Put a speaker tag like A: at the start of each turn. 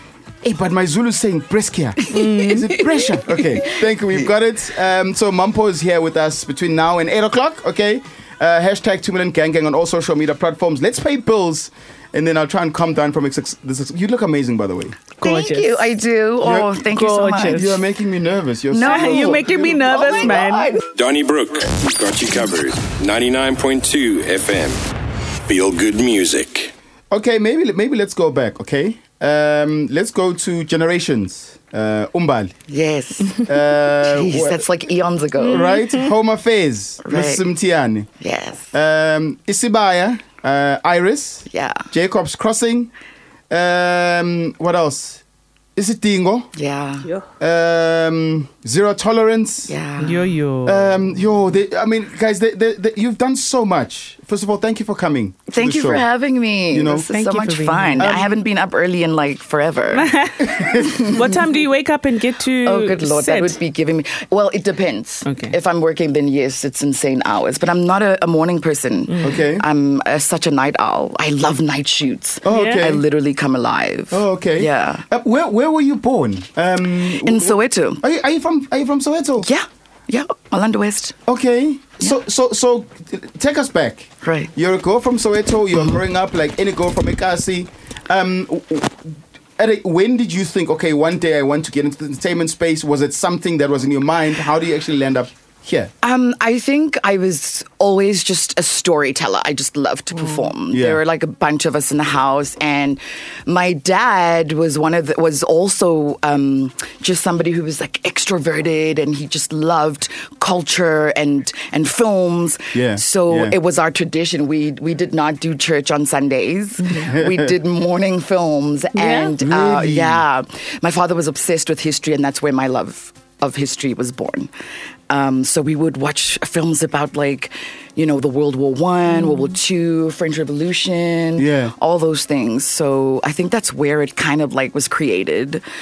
A: Hey, but my Zulu's saying Brescia. is it Brescia? Okay, thank you. We've got it. Um, so Mampo is here with us between now and 8 o'clock, okay? Uh, hashtag 2 million gang gang on all social media platforms. Let's pay bills. And then I'll try and calm down from ex- this. Ex- you look amazing, by the way.
B: Gorgeous.
C: Thank you. I do. Oh,
A: You're
C: thank you so much.
B: gorgeous.
A: You are making me nervous. You're
C: No,
A: so
B: You're making me nervous,
C: oh my
B: man.
C: God.
D: Donny Brook got you covered. 99.2 FM. Feel good music.
A: Okay, maybe maybe let's go back. Okay, um, let's go to generations. Uh, Umbal,
C: Yes.
A: uh,
C: Jeez,
A: wh-
C: that's like eons ago.
A: right? Home Affairs, Mrs.
C: Right.
A: Mtiani,
C: Yes.
A: um, Isibaya, uh, Iris,
C: Yeah.
A: Jacob's Crossing. Um, what else? Is it Dingo?
C: Yeah.
A: Um, zero tolerance.
C: Yeah.
B: Yo yo.
A: Um, yo, they, I mean, guys, they, they, they, you've done so much. First of all, thank you for coming. to
C: Thank
A: the
C: you for
A: show.
C: having me.
A: You know-
C: this is
B: Thank
C: so
B: you for
C: much
B: being
C: fun.
B: here. Um,
C: I haven't been up early in like forever.
B: what time do you wake up and get to?
C: Oh, good lord,
B: set?
C: that would be giving me. Well, it depends.
B: Okay.
C: If I'm working, then yes, it's insane hours. But I'm not a, a morning person.
A: Okay.
C: I'm uh such a night owl. I love night shoots.
A: Oh, okay.
C: I literally come alive.
A: Oh, okay.
C: Yeah.
A: Uh, where where were you born? Um,
C: In Soweto.
A: are you, are you from are you from Soweto?
C: Yeah. Yeah. Orlando West.
A: Okay. So so so, t- take us back.
C: Right.
A: You're a girl from Soweto. You're growing up like any girl from Ekasi. Um, w- w- at a, when did you think? Okay, one day I want to get into the entertainment space. Was it something that was in your mind? How do you actually land up here?
C: Um, I think I was always just a storyteller. I just loved to perform.
A: Mm. Yeah.
C: There were like a bunch of us in the house, and my dad was one of the, was also um, just somebody who was like extroverted, and he just loved culture and and films.
A: Yeah,
C: So
A: yeah.
C: it was our tradition. We we did not do church on Sundays. we did morning films, and uh,
A: Really?
C: yeah, my father was obsessed with history, and that's where my love of history was born. Um, so we would watch films about like, you know, the World War One, World War Two, French Revolution,
A: Yeah.
C: all those things. So I think that's where it kind of like was created,